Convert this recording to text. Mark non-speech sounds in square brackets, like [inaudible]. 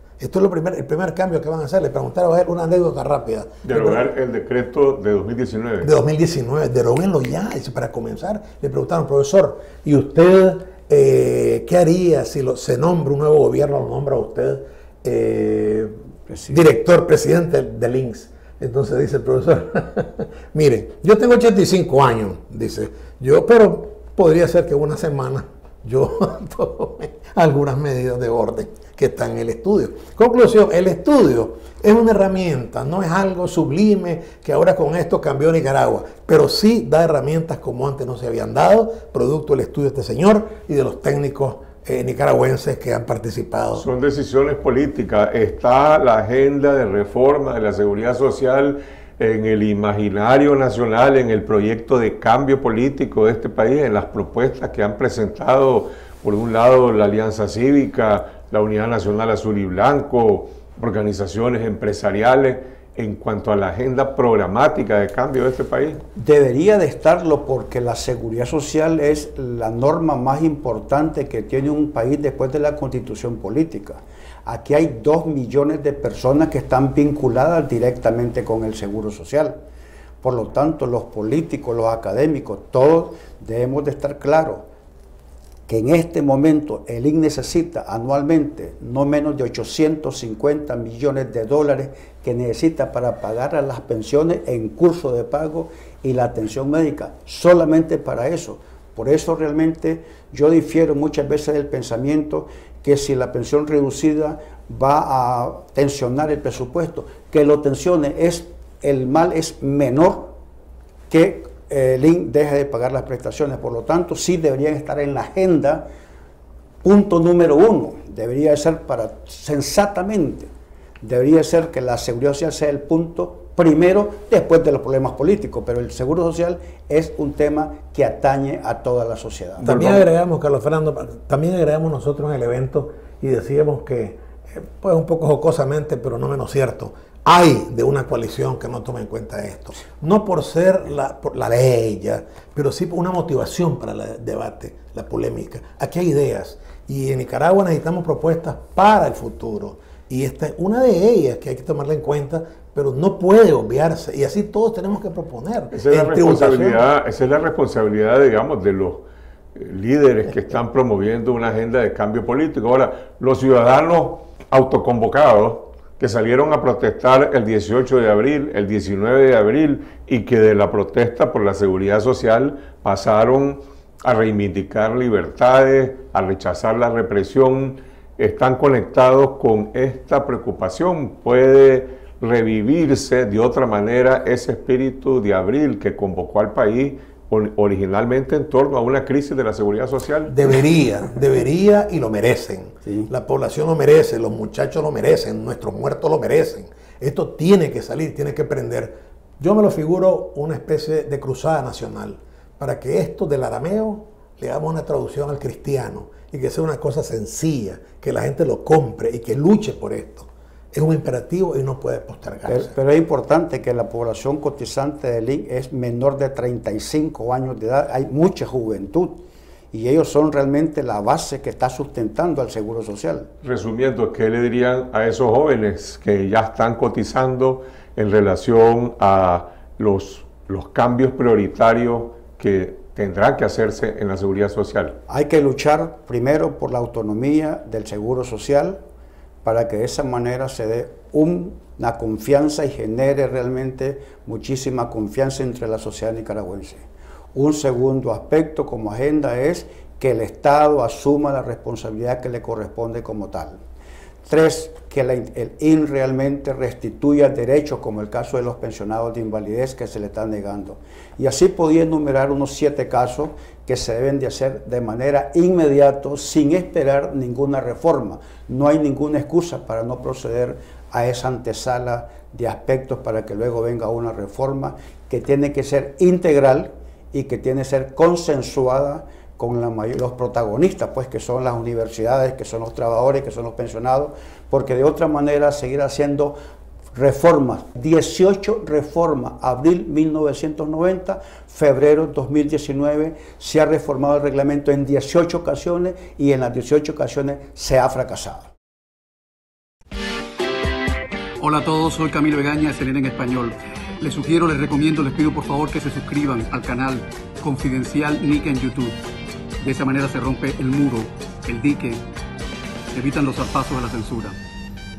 Esto es lo primer, el primer cambio que van a hacer. Le preguntaron a él una anécdota rápida. Derogar el decreto de 2019. De 2019, deroguenlo ya, para comenzar. Le preguntaron, profesor, ¿y usted eh, qué haría si lo, se nombra un nuevo gobierno, lo nombra usted eh, director, presidente del INSS? Entonces dice el profesor, [laughs] miren, yo tengo 85 años, dice, yo, pero podría ser que una semana yo [laughs] tomé algunas medidas de orden que están en el estudio. Conclusión, el estudio es una herramienta, no es algo sublime que ahora con esto cambió Nicaragua, pero sí da herramientas como antes no se habían dado, producto del estudio de este señor y de los técnicos eh, nicaragüenses que han participado. Son decisiones políticas. Está la agenda de reforma de la seguridad social en el imaginario nacional, en el proyecto de cambio político de este país, en las propuestas que han presentado, por un lado, la Alianza Cívica, la Unidad Nacional Azul y Blanco, organizaciones empresariales, en cuanto a la agenda programática de cambio de este país? Debería de estarlo porque la seguridad social es la norma más importante que tiene un país después de la constitución política. Aquí hay dos millones de personas que están vinculadas directamente con el seguro social. Por lo tanto, los políticos, los académicos, todos debemos de estar claros que en este momento el IN necesita anualmente no menos de 850 millones de dólares que necesita para pagar a las pensiones en curso de pago y la atención médica, solamente para eso. Por eso realmente yo difiero muchas veces del pensamiento que si la pensión reducida va a tensionar el presupuesto, que lo tensione es el mal es menor que el IN deje de pagar las prestaciones. Por lo tanto, sí deberían estar en la agenda. Punto número uno, debería ser para sensatamente, debería ser que la seguridad social sea el punto primero después de los problemas políticos, pero el seguro social es un tema que atañe a toda la sociedad. También agregamos, Carlos Fernando, también agregamos nosotros en el evento y decíamos que, eh, pues un poco jocosamente, pero no menos cierto, hay de una coalición que no toma en cuenta esto. No por ser la, por la ley ya, pero sí por una motivación para el debate, la polémica. Aquí hay ideas y en Nicaragua necesitamos propuestas para el futuro. Y esta es una de ellas que hay que tomarla en cuenta, pero no puede obviarse. Y así todos tenemos que proponer. Esa es la responsabilidad, esa es la responsabilidad digamos, de los eh, líderes que están promoviendo una agenda de cambio político. Ahora, los ciudadanos autoconvocados que salieron a protestar el 18 de abril, el 19 de abril, y que de la protesta por la seguridad social pasaron a reivindicar libertades, a rechazar la represión. están conectados con esta preocupación. Puede revivirse de otra manera ese espíritu de abril que convocó al país originalmente en torno a una crisis de la seguridad social? Debería, debería y lo merecen. La población lo merece, los muchachos lo merecen, nuestros muertos lo merecen. Esto tiene que salir, tiene que prender. Yo me lo figuro una especie de cruzada nacional para que esto del arameo le hagamos una traducción al cristiano y que sea una cosa sencilla, que la gente lo compre y que luche por esto es un imperativo y no puede postergarse. Pero, es importante que la población cotizante del INC es menor de 35 años de edad, hay mucha juventud y ellos son realmente la base que está sustentando al Seguro Social. Resumiendo, ¿qué le dirían a esos jóvenes que ya están cotizando en relación a los, los cambios prioritarios que tendrán que hacerse en la seguridad social? Hay que luchar primero por la autonomía del Seguro Social, para que de esa manera se dé una confianza y genere realmente muchísima confianza entre la sociedad nicaragüense. Un segundo aspecto como agenda es que el Estado asuma la responsabilidad que le corresponde como tal. Tres, que el IN realmente restituya derechos, como el caso de los pensionados de invalidez que se le están negando. Y así podía enumerar unos siete casos que se deben de hacer de manera inmediata, sin esperar ninguna reforma. No hay ninguna excusa para no proceder a esa antesala de aspectos para que luego venga una reforma que tiene que ser integral y que tiene que ser consensuada con la los protagonistas, pues que son las universidades, que son los trabajadores, que son los pensionados, porque de otra manera seguir haciendo reformas, 18 reformas, abril 1990, febrero 2019, se ha reformado el reglamento en 18 ocasiones y en las 18 ocasiones se ha fracasado. Hola a todos, soy Camilo Egaña, CNN en español. Les sugiero, les recomiendo, les pido por favor que se suscriban al canal Confidencial Nick en YouTube. De esa manera se rompe el muro, el dique, evitan los zarpazos a la censura.